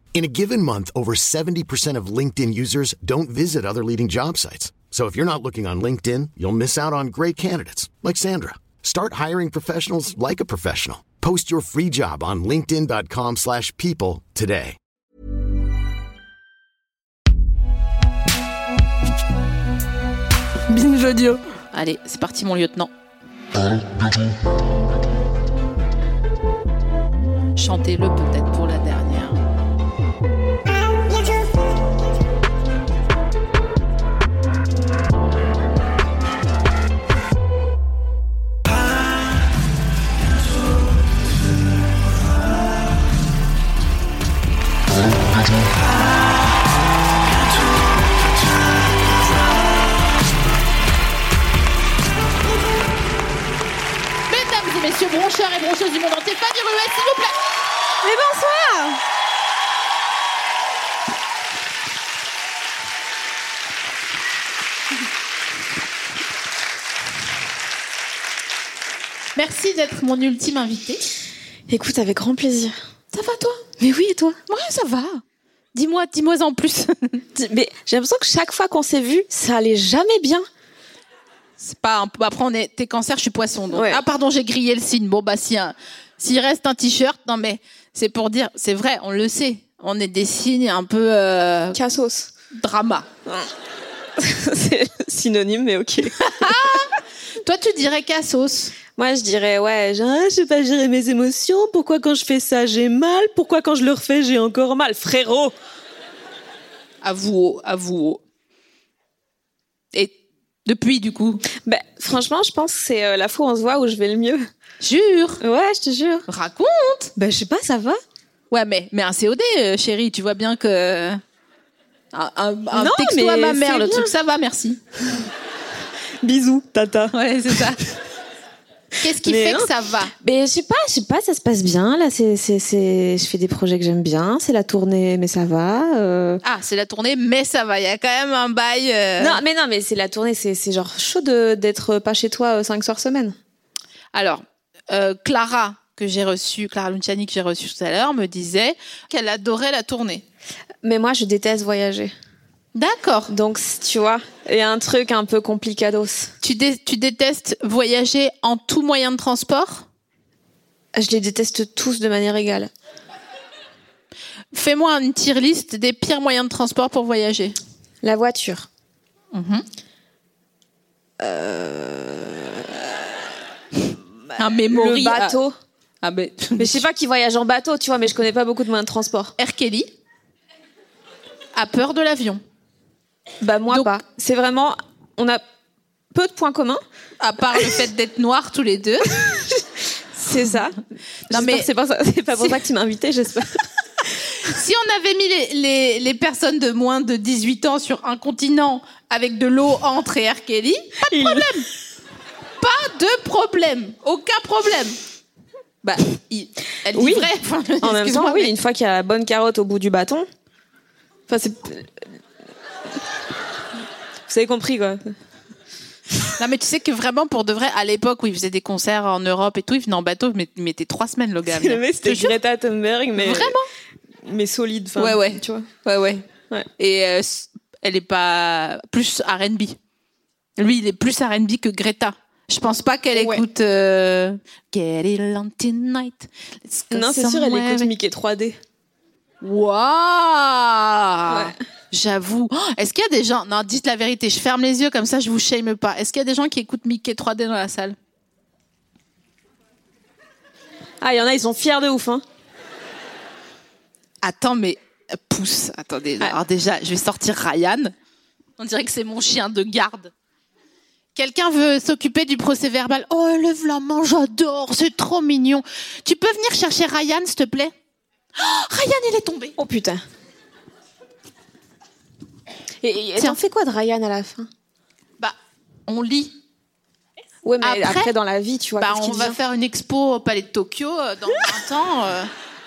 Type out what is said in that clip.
In a given month, over 70% of LinkedIn users don't visit other leading job sites. So if you're not looking on LinkedIn, you'll miss out on great candidates like Sandra. Start hiring professionals like a professional. Post your free job on linkedin.com/people slash people today. Binge audio. Allez, c'est parti mon lieutenant. Chantez-le peut-être pour la dernière. Mesdames et messieurs, broncheurs et broncheuses du monde entier, Fabien Ruiz, s'il vous plaît. Mais bonsoir Merci d'être mon ultime invité. Écoute, avec grand plaisir. Ça va toi Mais oui, et toi Ouais, ça va. Dis-moi, dis-moi en plus. Dis- Mais j'ai l'impression que chaque fois qu'on s'est vu, ça allait jamais bien. C'est pas un peu. Après, on est. T'es cancer, je suis poisson. donc- Ouais. Ah, pardon, j'ai grillé le signe. Bon, bah, si un- s'il reste un t-shirt, non, mais c'est pour dire, c'est vrai, on le sait. On est des signes un peu euh, Cassos. drama. C'est le synonyme, mais ok. Toi, tu dirais cassos. Moi, je dirais, ouais, genre, ah, je sais pas gérer mes émotions. Pourquoi quand je fais ça, j'ai mal Pourquoi quand je le refais, j'ai encore mal Frérot Avouo, avouo. Et depuis, du coup, Ben, franchement, je pense que c'est euh, la fois où on se voit où je vais le mieux. jure, Ouais, je te jure. raconte. Ben, je sais pas, ça va Ouais, mais, mais un COD, euh, chérie, tu vois bien que. Un, un, un Non, texto mais à ma c'est mère, le bien. truc, ça va, merci. Bisous, tata. Ouais, c'est ça. hein. Qu'est-ce qui Mais fait non. que ça va Ben, je sais pas, je sais pas, ça se passe bien. Là, c'est, c'est, c'est... je fais des projets que j'aime bien. C'est la tournée, mais ça va. euh. Ah, c'est la tournée, mais ça va. Il y a quand même un bail. euh. Non, mais non, mais c'est la tournée, c'est, c'est genre chaud de, d'être pas chez toi euh, cinq soirs semaine. Alors, euh, Clara, que j'ai reçue, Clara Luciani, que j'ai reçue tout à l'heure, me disait qu'elle adorait la tournée. Mais moi, je déteste voyager. D'accord. Donc, c- tu vois, il y a un truc un peu complicados. Tu, dé- tu détestes voyager en tout moyen de transport Je les déteste tous de manière égale. Fais-moi une tier list des pires moyens de transport pour voyager. La voiture. un mémoire. le bateau. Ah, mais... euh, Mais je sais pas qui voyage en bateau, tu vois, mais je connais pas beaucoup de moyens de transport. R. Kelly a peur de l'avion. Bah, moi, Donc- pas. C'est vraiment, on a peu de points communs. À part le fait d'être noirs tous les deux. C'est ça. Non, Non, mais- mais c'est pas, ça- c'est pas pour C'est- ça que tu m'as invité, j'espère. Si on avait mis les, les- les personnes de moins de 18 ans sur un continent avec de l'eau entre et R. Kelly, Il- pas de problème. Aucun problème. Bah, il- elle dit Oui. vrai. Enfin, En même excuse-moi, temps, oui, mais- une fois qu'il y a la bonne carotte au bout du bâton. Enfin, c'est. Vous avez compris, quoi. Non, mais tu sais que vraiment, pour de vrai, à l'époque où ils faisaient des concerts en Europe et tout, ils venaient en bateau, mais ils mettaient trois semaines, le gars. à Le venir. mec, Je c'était euh, te jure. Greta Thunberg, mais. Vraiment Mais solide, enfin. Ouais, ouais. Tu vois. Ouais, ouais. Ouais. Et euh, elle est pas plus R&B. Lui, il est plus R&B que Greta. Je pense pas qu'elle Ouais. écoute euh, Get it on tonight. Let's go Non, c'est sûr, elle somewhere. écoute Mickey 3D. Waouh Ouais. J'avoue. Oh, Est-ce qu'il y a des gens Non, dites la vérité. Je ferme les yeux comme ça, je vous shame pas. Est-ce qu'il y a des gens qui écoutent Mickey 3D dans la salle Ah, il y en a, ils sont fiers de ouf, hein. Attends, mais euh, pousse. Attendez. Ouais. Alors déjà, je vais sortir Ryan. On dirait que c'est mon chien de garde. Quelqu'un veut s'occuper du procès verbal. Oh, lève la main, j'adore, c'est trop mignon. Tu peux venir chercher Ryan, s'il te plaît Oh, Ryan, il est tombé. Oh putain. Et, et Tiens. t'en fais quoi de Ryan à la fin Bah, on lit. Ouais, mais après, Après- dans la vie, tu vois. Bah, qu'est-ce on qu'il va devient faire une expo au Palais de Tokyo euh, dans 20 ans. euh.